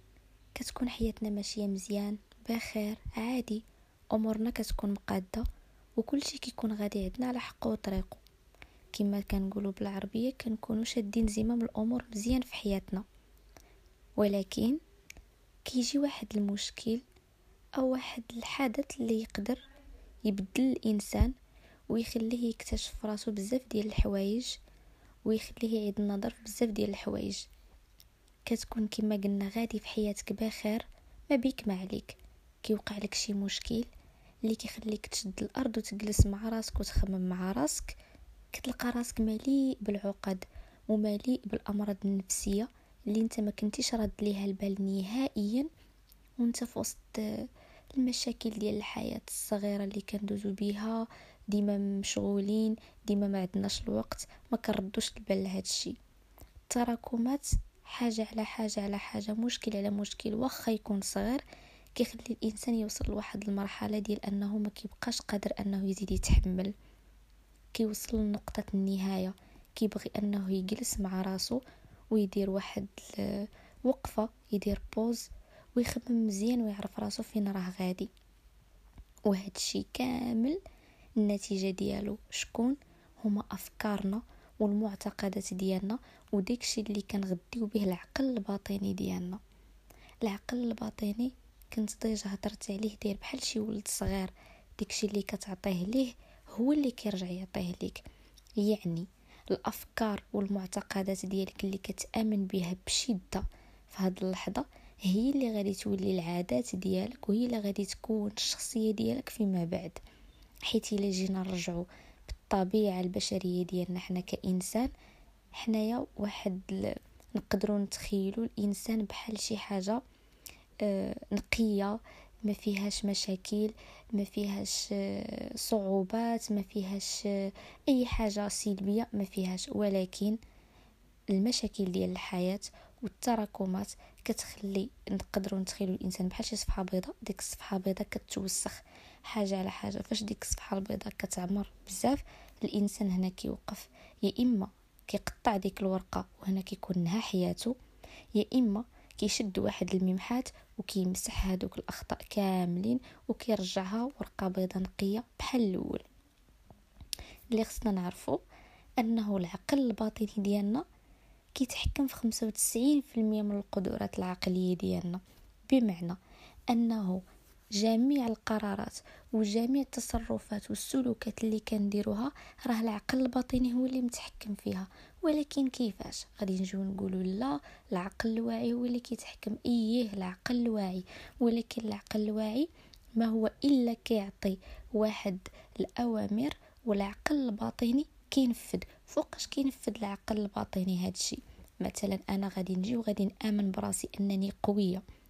كتكون حياتنا ماشية مزيان بخير عادي أمورنا كتكون مقادة وكل شيء كيكون غادي عندنا على حقه وطريقه كما كنقولوا بالعربية كنكونوا شادين زمام الأمور مزيان في حياتنا. ولكن كيجي واحد المشكل أو واحد الحدث اللي يقدر يبدل الإنسان ويخليه يكتشف راسو بزاف ديال الحوايج ويخليه يعيد النظر في بزاف ديال الحوايج. كتكون كما قلنا غادي في حياتك بخير ما بيك ما عليك. كيوقع لك شي مشكل اللي كيخليك تشد الأرض وتجلس مع راسك وتخمم مع راسك كتلقى راسك مليء بالعقد ومليء بالأمراض النفسية اللي انت ما كنتيش راد ليها البال نهائيا وانت في وسط المشاكل ديال الحياة الصغيرة اللي كندوزو بيها. ديما مشغولين ديما ما عندناش الوقت ما كنردوش البال لهذا الشيء التراكمات حاجة على حاجة على حاجة مشكل على مشكل. واخا يكون صغير كيخلي الإنسان يوصل لواحد المرحلة ديال أنه ما كيبقاش قادر أنه يزيد يتحمل. كيوصل لنقطة النهاية. كيبغي أنه يجلس مع راسو ويدير واحد وقفة يدير بوز ويخمم مزيان ويعرف راسو فين راه غادي. وهذا الشيء كامل النتيجة ديالو. شكون؟ هما أفكارنا. والمعتقدات ديالنا وداكشي اللي كنغديو به العقل الباطني ديالنا. العقل الباطني كنت ديجا هضرت عليه داير بحال شي ولد صغير. داكشي اللي كتعطيه ليه هو اللي كيرجع يعطيه ليك. يعني الأفكار والمعتقدات ديالك اللي كتآمن بها بشدة في هاد اللحظة هي اللي غادي تولي العادات ديالك وهي اللي غادي تكون الشخصية ديالك فيما بعد. حيت إلا جينا نرجعو بالطبيعه البشرية ديالنا حنا كإنسان حنايا واحد نقدروا نتخيلوا الإنسان بحال شي حاجة آه، نقية ما فيهاش مشاكل ما فيهاش آه، صعوبات ما فيهاش آه، أي حاجة سلبية ما فيهاش. ولكن المشاكل ديال الحياة والتراكمات كتخلي نقدروا نتخيلوا الإنسان بحال شي صفحة بيضاء ديك الصفحة بيضاء كتوسخ حاجة على حاجة. فاش ديك الصفحة البيضاء كتعمر بزاف الإنسان هنا كيوقف. يا إما كيقطع ديك الورقة وهنا كيكون نها حياته يا إما كيشد واحد الممحات وكيمسح هادوك الأخطاء كاملين وكيرجعها ورقة بيضاء نقية بحال الأول. اللي خصنا نعرفو أنه العقل الباطني ديالنا كيتحكم في خمسة وتسعين في المية من القدرات العقلية ديالنا. بمعنى أنه جميع القرارات وجميع التصرفات والسلوكات اللي كنديروها راه العقل الباطني هو اللي متحكم فيها. ولكن كيفاش؟ غادي نجيو نقولوا لا العقل الواعي هو اللي كيتحكم. إيه العقل الواعي. ولكن العقل الواعي ما هو إلا كيعطي واحد الأوامر والعقل الباطني كينفذ. فوقاش كينفذ العقل الباطني هذا الشيء مثلا أنا غادي نجي وغادي نآمن براسي أنني قوية.